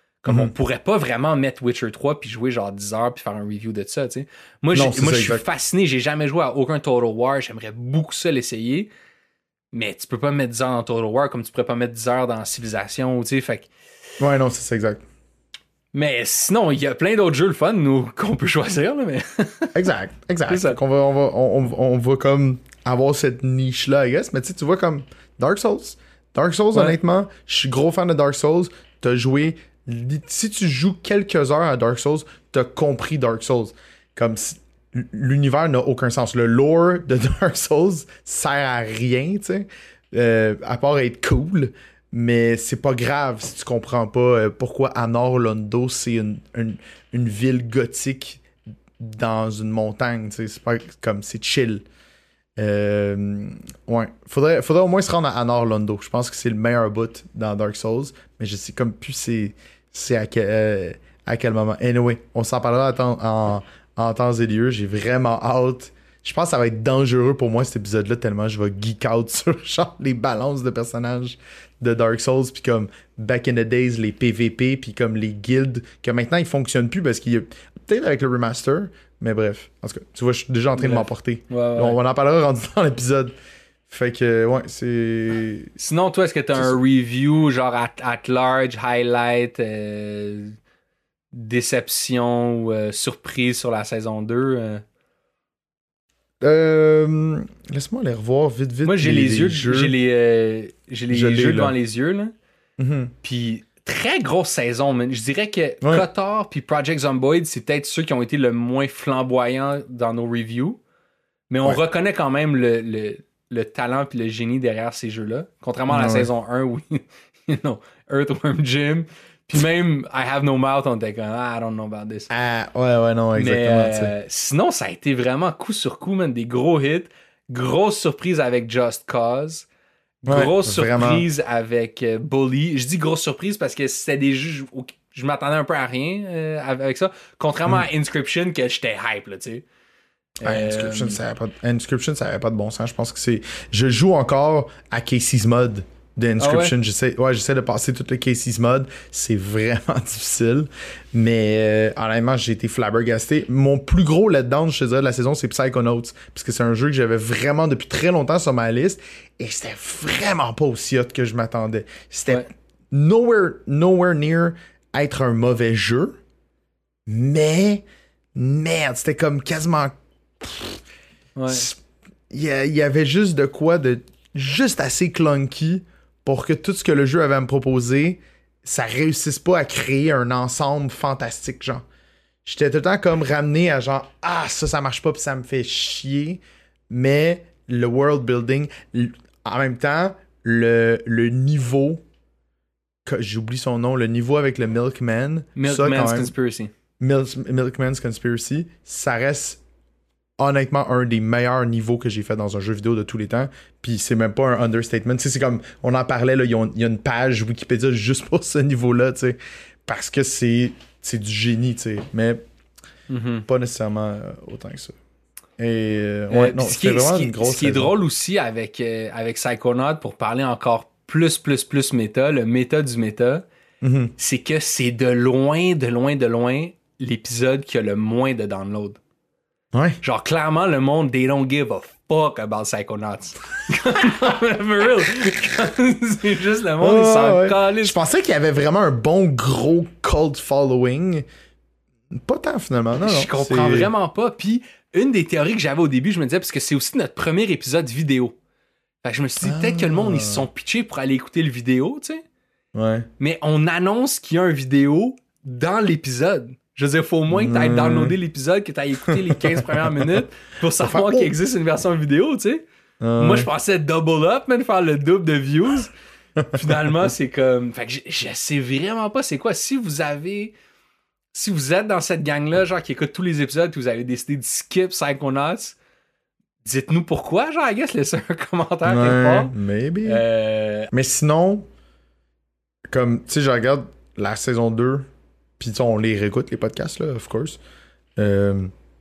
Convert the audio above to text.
Comme Mhm. on pourrait pas vraiment mettre Witcher 3 puis jouer genre 10 heures puis faire un review de ça, tu sais. Moi, Non, je suis fasciné, j'ai jamais joué à aucun Total War, j'aimerais beaucoup ça l'essayer. Mais tu peux pas mettre 10 heures dans Total War comme tu pourrais pas mettre 10 heures dans Civilization, tu sais, fait que- Ouais, non, c'est exact. Mais sinon, il y a plein d'autres jeux le fun, nous, qu'on peut choisir, là, mais... Exact, exact. C'est ça. Va, on, va, on, on- on va comme avoir cette niche-là, I guess. Mais tu vois comme Dark Souls. Dark Souls, Ouais. honnêtement, je suis gros fan de Dark Souls. T'as joué. Si tu joues quelques heures à Dark Souls, t'as compris Dark Souls. Comme si- l'univers n'a aucun sens. Le lore de Dark Souls sert à rien, tu sais. euh, à part être cool. Mais c'est pas grave si tu comprends pas euh, pourquoi Anor Londo c'est une, une, une ville gothique dans une montagne. C'est pas comme c'est chill. Euh, ouais. Faudrait, faudrait au moins se rendre à Anor Londo. Je pense que c'est le meilleur bout dans Dark Souls. Mais je sais comme plus c'est, à, quel, euh, à quel moment. Anyway, on s'en parlera en, en temps et lieu. J'ai vraiment hâte. Je pense que ça va être dangereux pour moi cet épisode-là tellement je vais geek out sur genre les balances de personnages de Dark Souls puis comme back in the days les PVP puis comme les guilds que maintenant ils fonctionnent plus parce qu'il y a peut-être avec le remaster mais bref en tout cas tu vois je suis déjà en train de m'emporter Ouais, ouais. on en parlera rendu dans l'épisode fait que ouais c'est Sinon, toi, est-ce que t'as un review, genre at, at large, highlight, euh, déception ou euh, surprise sur la saison 2? euh? euh, laisse-moi aller revoir vite vite Moi, j'ai les, yeux, j'ai les, euh, j'ai les Je jeux là. devant les yeux, là. Mhm. Puis, très grosse saison, man. Je dirais que Ouais. Kotor puis Project Zomboid, c'est peut-être ceux qui ont été le moins flamboyants dans nos reviews. Mais on Ouais. reconnaît quand même le, le, le talent puis le génie derrière ces jeux-là. Contrairement à la Ouais. saison 1 où, you know, Earthworm Jim, puis même I Have No Mouth, on était comme, ah, I don't know about this. ah ouais ouais non Mais exactement tu sais. euh, sinon, ça a été vraiment coup sur coup, man, des gros hits. Grosse surprise avec Just Cause. Ouais, Grosse vraiment. surprise avec euh, Bully. Je dis grosse surprise parce que c'était des jeux où je m'attendais un peu à rien euh, avec ça. Contrairement à Inscription, que j'étais hype, là, tu sais. Ouais, Euh, Inscription, ça avait pas de... Inscription, ça avait pas de bon sens. Je pense que c'est. Je joue encore à Casey's Mod de Inscription. J'essaie ouais, j'essaie de passer toutes les Casey's Mod. C'est vraiment difficile. Mais euh, honnêtement, j'ai été flabbergasté. Mon plus gros letdown, je te dirais, de la saison, c'est Psychonauts. Parce que c'est un jeu que j'avais vraiment depuis très longtemps sur ma liste. Et c'était vraiment pas aussi hot que je m'attendais. C'était Ouais. nowhere, nowhere near être un mauvais jeu. Mais. Merde, c'était comme quasiment ouais. il y, y avait juste de quoi de juste assez clunky pour que tout ce que le jeu avait à me proposer, ça réussisse pas à créer un ensemble fantastique, genre. J'étais tout le temps comme ramené à genre ah ça ça marche pas puis ça me fait chier, mais le world building en même temps le, le niveau que- j'oublie son nom, le niveau avec le Milkman, Milkman's Conspiracy. Mil- Milkman's Conspiracy, ça reste honnêtement un des meilleurs niveaux que j'ai fait dans un jeu vidéo de tous les temps. Puis c'est même pas un understatement. Tu sais, c'est comme, on en parlait, là, il y a une page Wikipédia juste pour ce niveau-là, tu sais. Parce que c'est, c'est du génie, tu sais. Mais Mhm. pas nécessairement euh, autant que ça. Et euh, Euh, non, ce qui est- ce qui est- une grosse Ce qui est saison. drôle aussi avec, euh, avec Psychonaut, pour parler encore plus, plus, plus méta, le méta du méta, Mhm. c'est que c'est de loin, de loin, de loin l'épisode qui a le moins de download. Ouais. Genre, clairement, le monde, they don't give a fuck about Psychonauts. For real. c'est juste le monde, ils s'en Ouais. Je pensais qu'il y avait vraiment un bon gros cult following. Pas tant finalement, non. Je comprends vraiment pas. Puis, une des théories que j'avais au début, je me disais, parce que c'est aussi notre premier épisode vidéo. Fait que je me suis dit, peut-être que le monde, ils se sont pitchés pour aller écouter le vidéo, tu sais. Ouais. Mais on annonce qu'il y a un vidéo dans l'épisode. Je veux dire, faut au moins que tu ailles downloader l'épisode, que tu ailles écouter les 15 premières minutes pour savoir qu'il existe une version vidéo, tu sais. Moi, je pensais double up, man, faire le double de views. Finalement, c'est comme. Fait que je, je sais vraiment pas c'est quoi. Si vous avez. Si vous êtes dans cette gang-là, genre qui écoute tous les épisodes, que vous avez décidé de skip Psychonauts, dites-nous pourquoi, genre, I guess, laissez un commentaire quelque part. maybe. Euh, Mais sinon, comme, tu sais, je regarde la saison 2, puis on les réécoute, les podcasts, là, of course. Euh,